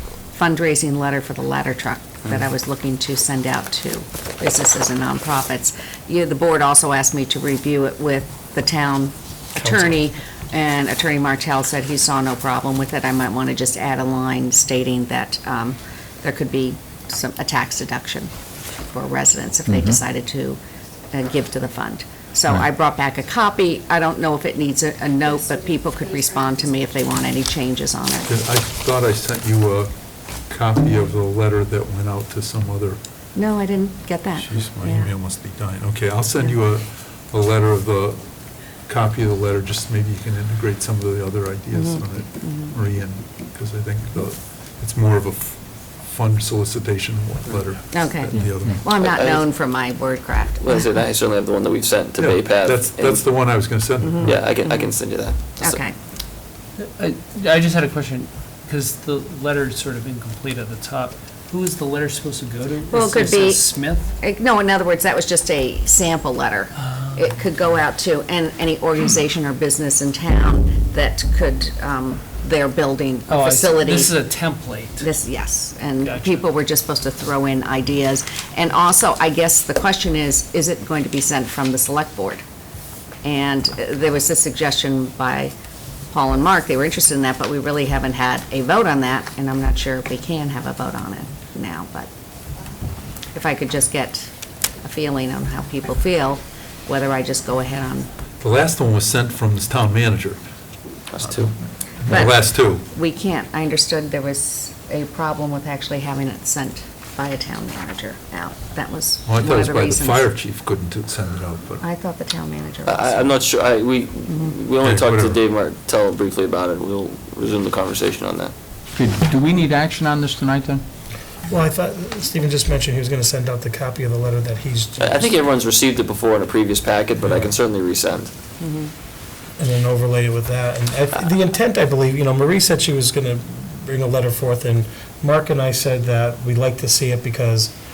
fundraising letter for the ladder truck that I was looking to send out to businesses and nonprofits. Yeah, the board also asked me to review it with the town attorney, and Attorney Martell said he saw no problem with it. I might want to just add a line stating that um, there could be some, a tax deduction for residents if they decided to uh, give to the fund. So I Right. brought back a copy. I don't know if it needs a a note, but people could respond to me if they want any changes on it. I thought I sent you a copy of the letter that went out to some other, No, I didn't get that. jeez, my Yeah. email must be dying. Okay, I'll send you a, a letter of the, copy of the letter, just maybe you can integrate some of the other ideas Mhm, on it, mhm. Marie, and, because I think the, it's more of a f- fund solicitation letter. Okay. than the other one. Well, I'm not I- I- known for my wordcraft. Well, I said, I certainly have the one that we've sent to Yeah, Bay Path. That's, and- Mm-hmm. that's the one I was gonna send. Yeah, I can, I can send you that. So- Okay. I I just had a question, because the letter's sort of incomplete at the top. Who is the letter supposed to go to? Well, it could be- says Smith? Eh, No, in other words, that was just a sample letter. Ah. It could go out to an- any organization or business in town that could, um, their building Oh, or I see. facility. This is a template. This, yes, and Gotcha. people were just supposed to throw in ideas. And also, I guess the question is, is it going to be sent from the select board? And uh, there was a suggestion by Paul and Mark, they were interested in that, but we really haven't had a vote on that, and I'm not sure if we can have a vote on it now, but if I could just get a feeling on how people feel, whether I just go ahead on, The last one was sent from this town manager, That's two. the But- last two. we can't, I understood there was a problem with actually having it sent by a town manager out. That was Well, Oh, I one thought it of was the by the reasons. fire chief couldn't send it out, but. I thought the town manager I, was. I'm not sure, I, we, we Yeah, only talked to whatever. Dave Martell briefly about it. We'll resume the conversation on that. Okay, Do we need action on this tonight, then? Well, I thought Stephen just mentioned he was going to send out the copy of the letter that he's, I, I think and everyone's received it before in a previous packet, but I can certainly resend. then overlay it with that. And I- the intent, I believe, you know, Marie said she was going to bring a letter forth, and Mark and I said that we'd like to see it because,